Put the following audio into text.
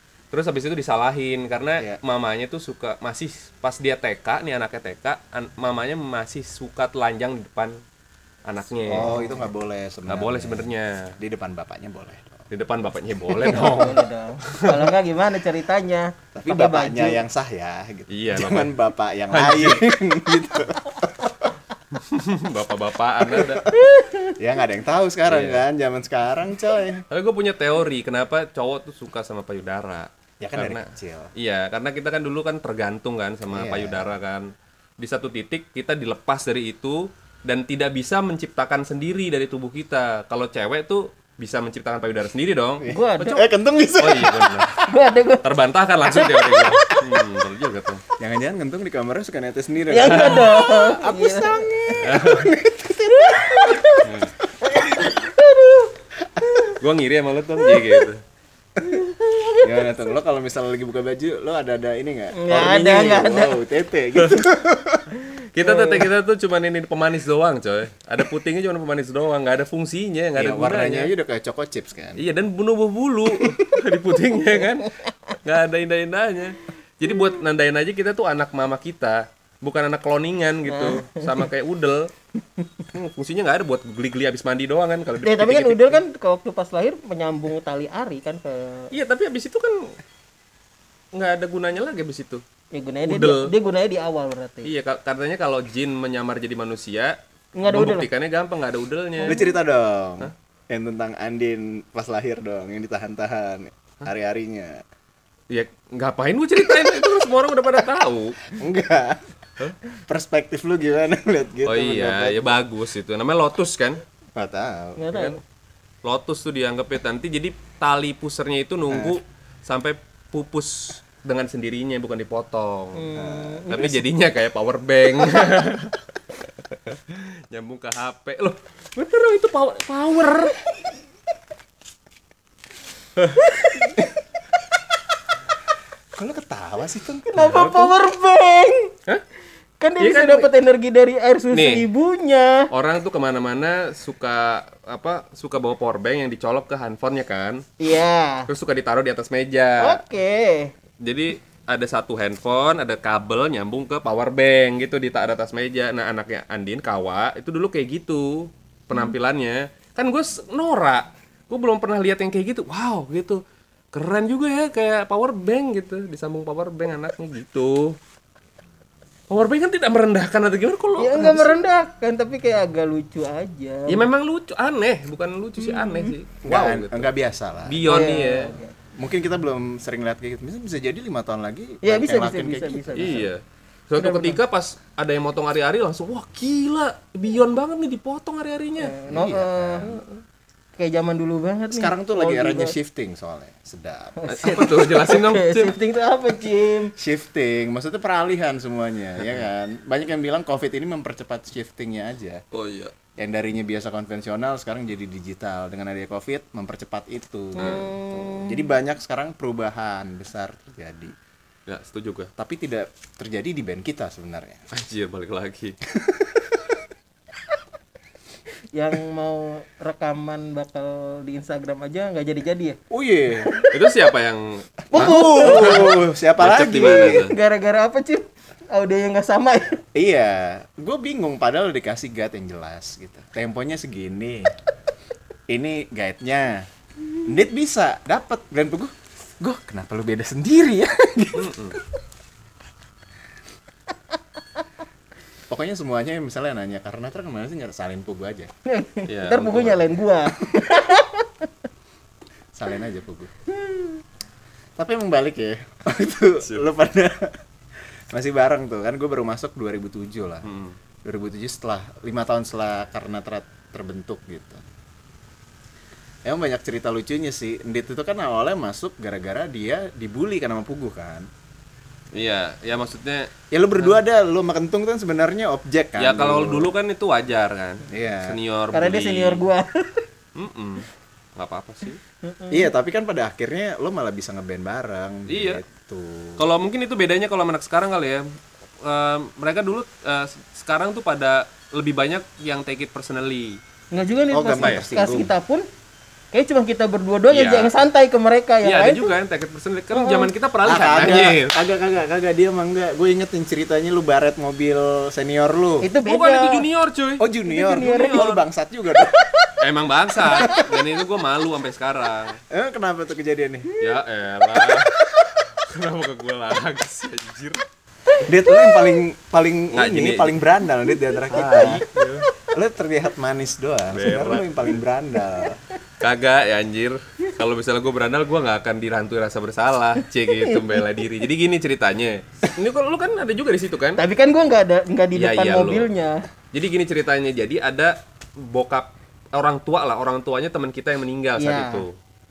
Terus habis itu disalahin Iya. karena mamanya tuh suka masih pas dia TK nih anaknya TK, an- mamanya masih suka telanjang di depan anaknya. Oh, itu nggak boleh sebenarnya. nggak boleh sebenarnya Di depan bapaknya boleh. dong. di depan bapaknya boleh dong. Boleh dong. Oh, Kalau enggak gimana ceritanya? Tapi Pakai bapaknya baju. yang sah ya gitu. Iya, Jangan bapak yang lain gitu. Bapak-bapakan ada. Ya nggak ada yang tahu sekarang Iya. kan, zaman sekarang coy. Tapi gue punya teori kenapa cowok tuh suka sama payudara. Ya kan dari kecil. Iya, karena kita kan dulu kan tergantung kan sama Iya. payudara kan. Di satu titik kita dilepas dari itu dan tidak bisa menciptakan sendiri dari tubuh kita. Kalau cewek tuh bisa menciptakan payudara sendiri dong. Gua ada. Eh kentung bisa. Oh iya benar. Gua ada gua. Terbantahkan langsung teori gue. Hmm, bener juga tuh. Jangan-jangan kentung di kamarnya suka netes sendiri. Ya enggak dong. Hapus dong. Gua ngiri sama lu tuh kayak gitu. Gimana tuh? Lo kalau misalnya lagi buka baju, lo ada-ada ini nggak? Nggak Horninya ada, nih. nggak ada. Wow, tete gitu. Kita tuh kita tuh cuman ini pemanis doang, coy. Ada putingnya cuma pemanis doang, nggak ada fungsinya, nggak ada ya, warnanya gunanya. aja udah kayak choco chips kan. Iya dan bunuh bulu di putingnya kan nggak ada indah-indahnya. Jadi buat nandain aja kita tuh anak mama kita bukan anak kloningan gitu Nah. sama kayak udel. Hmm, fungsinya nggak ada buat geli-geli abis mandi doang kan kalau Ya, tapi kan dipitik-pitik. Udel kan ke waktu pas lahir menyambung tali ari kan ke Iya tapi abis itu kan nggak ada gunanya lagi abis itu. ya gunanya dia, Udel. dia gunanya di awal berarti. Iya ka- katanya kalau jin menyamar jadi manusia Nggak ada udel. membuktikannya gampang nggak ada udelnya. Lo cerita dong. Yang tentang Andin pas lahir dong, yang ditahan-tahan hari-harinya. Ya ngapain gue ceritain itu kan semua orang udah pada tahu. Enggak. Perspektif lu gimana lihat gitu? Oh iya ya bagus itu namanya lotus kan. Gak tahu. Enggak tahu. Lotus tuh dianggapnya nanti jadi tali pusernya itu nunggu sampai pupus dengan sendirinya bukan dipotong. Nah, Tapi jadinya kayak power bank. Nyambung ke HP. Loh, bener dong itu power power. Kok lo ketawa sih tuh? Kenapa power bank? Hah? Kan dia Iya bisa kan, dapat energi dari air susu Nih. ibunya. Orang tuh kemana-mana suka apa suka bawa power bank yang dicolok ke handphonenya kan. Iya. Terus suka ditaruh di atas Oh, meja. Oke. Jadi ada satu handphone, ada kabel nyambung ke power bank gitu di ta- atas meja. Nah anaknya Andin Kawa itu dulu kayak gitu penampilannya. Kan gue norak, gue belum pernah lihat yang kayak gitu. Wow gitu. keren juga ya kayak power bank gitu disambung power bank anaknya gitu power bank kan tidak merendahkan atau gimana kalau Ya enggak merendahkan tapi kayak agak lucu aja. ya memang lucu aneh bukan lucu sih aneh sih Nggak, wow gitu nggak biasa lah. beyond Hmm. Iya, ya iya. Mungkin kita belum sering lihat kayak gitu. Bisa, bisa jadi lima tahun lagi. Ya bisa kayak bisa lakuin kayak bisa gitu. bisa. bisa. iya suatu ketika pas ada yang motong hari-hari langsung wah gila beyond banget nih dipotong hari-harinya No, eh, kayak zaman dulu banget nih. Sekarang tuh lagi Kalau eranya dibahas- shifting soalnya. Sedap. Iya. apa tuh jelasin dong Eh, Cim. Shifting tuh apa, Cim? Shifting, maksudnya peralihan semuanya, ya kan? Banyak yang bilang COVID ini mempercepat shiftingnya aja. oh iya Yang darinya biasa konvensional sekarang jadi digital dengan adanya COVID mempercepat itu. gitu. Jadi banyak sekarang perubahan besar terjadi. nggak setuju gue Tapi tidak terjadi di band kita sebenarnya. anjir balik lagi Yang mau rekaman bakal di Instagram aja nggak jadi-jadi ya? Oh iya. itu siapa yang Oh, siapa Bacot lagi? di mana tuh? Gara-gara apa, Cim? Audio yang nggak sama ya? Iya, gue bingung padahal udah dikasih guide yang jelas gitu. Temponya segini. Ini guide-nya. Ndit bisa dapat dan gue gue kenapa lu beda sendiri ya? Gitu. Pokoknya semuanya misalnya nanya karena ter kemana sih nggak salin pugu aja, Ya, Ntar untung. buku nyalain gua. salin aja pugu. Tapi emang balik ya, waktu lu pada masih bareng tuh kan gue baru masuk 2007 lah. Hmm. 2007 setelah lima tahun setelah karena ter- terbentuk gitu emang banyak cerita lucunya sih Ndit itu kan awalnya masuk gara-gara dia dibully kan sama Pugu kan iya ya maksudnya ya lu berdua ada lu sama Kentung kan sebenarnya objek kan Hmm. ya kalau dulu kan itu wajar kan Iya. senior Karena dia bully. senior gua. Mm-mm. nggak apa-apa sih iya tapi kan pada akhirnya lu malah bisa ngeband bareng Iya. gitu kalau mungkin itu bedanya kalau sama anak sekarang kali ya Eh, mereka dulu eh, se- sekarang tuh pada lebih banyak yang take it personally Nggak juga nih Oh, pas, gampang ya, pas singgung. kita pun kayak cuma kita berdua doang Iya. yang santai ke mereka ya, yang Iya ada lain tuh juga yang take it personally kan zaman kita Ah, peralihan anjir. kagak, kagak, kagak, kagak, dia emang enggak Gue ingetin ceritanya lu baret mobil senior lu itu beda. bukan itu junior cuy Oh junior, Itu lu bangsat juga dong emang bangsa dan itu gue malu sampai sekarang Eh, kenapa tuh kejadiannya? ya elah kenapa ke gue lagi sih, anjir Dit lu yang paling paling Nggak, ini gini. paling berandal Dit di antara kita. lu terlihat manis doang, sebenarnya lu yang paling berandal. Kagak ya anjir. Kalau misalnya gue berandal, gue nggak akan dirantui rasa bersalah. Cek gitu bela diri. Jadi gini ceritanya. Ini kok lu kan ada juga di situ kan? Tapi kan gua nggak ada nggak di Iya, depan iya, lu. mobilnya. Jadi gini ceritanya. Jadi ada bokap orang tua lah, orang tuanya teman kita yang meninggal saat Iya. itu.